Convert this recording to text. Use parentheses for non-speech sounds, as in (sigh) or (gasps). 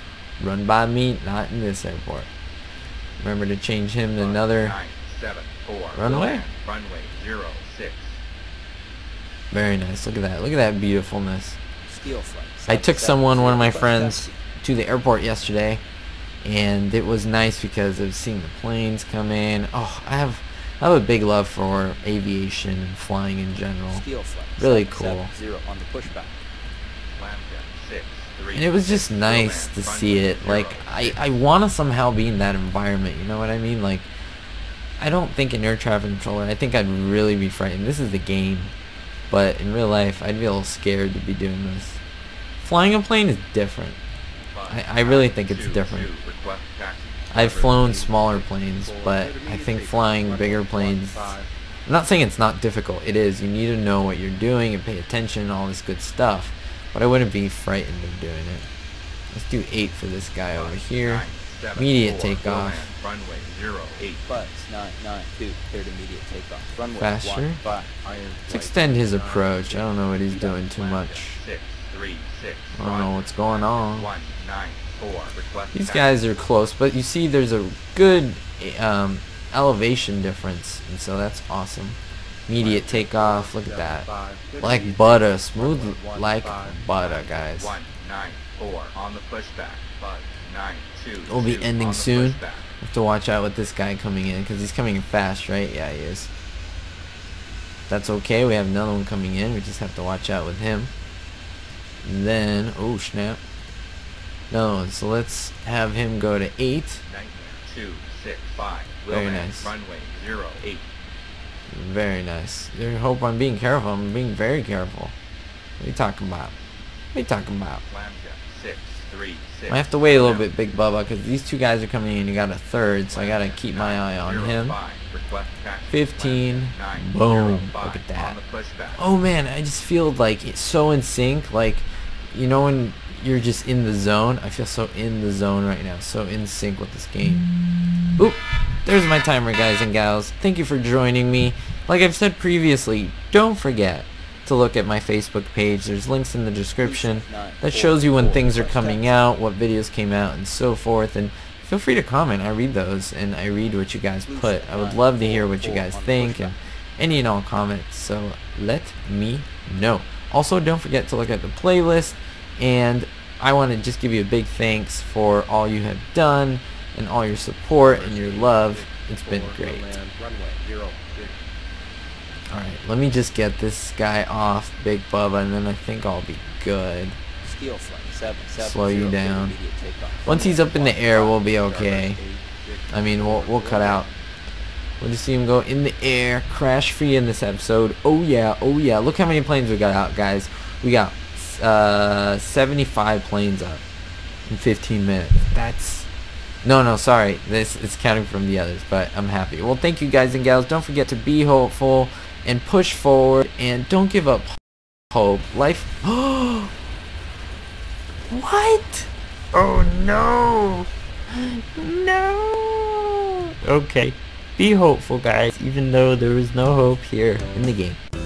Run by me, not in this airport. Remember to change him to another. Runway? Runway zero, six. Very nice. Look at that. Look at that beautifulness. Steel. I took someone, one of my friends, to the airport yesterday, and it was nice because of seeing the planes come in. Oh, I have, I have a big love for aviation and flying in general. Steel flight. Really cool. seven, zero on the pushback. Lambda six, three. And it was just nice to see it. Like I. I want to somehow be in that environment. You know what I mean? Like, I don't think an air traffic controller. I think I'd really be frightened. This is the game, but in real life, I'd be a little scared to be doing this. Flying a plane is different. I- I really think it's different. two. Request taxi. I've flown smaller planes, but I think flying bigger planes. I'm not saying it's not difficult. It is. You need to know what you're doing and pay attention and all this good stuff. But I wouldn't be frightened of doing it. Let's do eight for this guy over here. seven, Immediate four. Will takeoff. land. Runway zero, eight. Buzz. Nine, nine, two. Cleared immediate takeoff. Runway Faster. one, five. Iron Let's extend his nine, approach. I don't know what he's doing too much. Six, three, six. I don't run. know what's going on. One, nine, four. These guys are close, but you see there's a good um, elevation difference, and so that's awesome. Immediate takeoff. Look at that. Like butter. Smooth like butter, guys. One, nine, four. On the pushback. Nine, two. We'll be ending soon. Have to watch out with this guy coming in because he's coming in fast, right? Yeah, he is. That's okay. We have another one coming in. We just have to watch out with him. And then, oh snap. No, so let's have him go to eight. Nightmare, two, six, five. Very nice. Runway zero, eight. Very nice. I hope I'm being careful. I'm being very careful. What are you talking about? What are you talking about? Six, three, six. I have to wait a little bit, Big Bubba, because these two guys are coming in. You got a third, so I gotta keep my eye on him. five. Request taxi. 15. Boom. Look at that. On the pushback. Oh man, I just feel like it's so in sync. Like, you know when you're just in the zone. I feel so in the zone right now, so in sync with this game. Oop, there's my timer, guys and gals. Thank you for joining me. Like I've said previously, don't forget to look at my Facebook page. There's links in the description that shows you when things are coming out, what videos came out, and so forth. And feel free to comment. I read those, and I read what you guys put. I would love to hear what you guys think, and any and all comments. So let me know. Also, don't forget to look at the playlist, and I want to just give you a big thanks for all you have done, and all your support and your love. It's been great. Land, runway, zero, six. Alright, let me just get this guy off, Big Bubba, and then I think I'll be good. Steel flight. Seven, seven, Slow you down. Once he's up in the air, we'll be okay. I mean, we'll, we'll cut out. We'll just see him go in the air, crash free in this episode. Oh yeah, oh yeah. Look how many planes we got out, guys. We got uh, 75 planes up in 15 minutes. That's... No, no, sorry. This is counting from the others, but I'm happy. Well, thank you guys and gals. Don't forget to be hopeful and push forward and don't give up hope. Life... (gasps) what? Oh no! (gasps) No! Okay. Be hopeful, guys, even though there is no hope here in the game.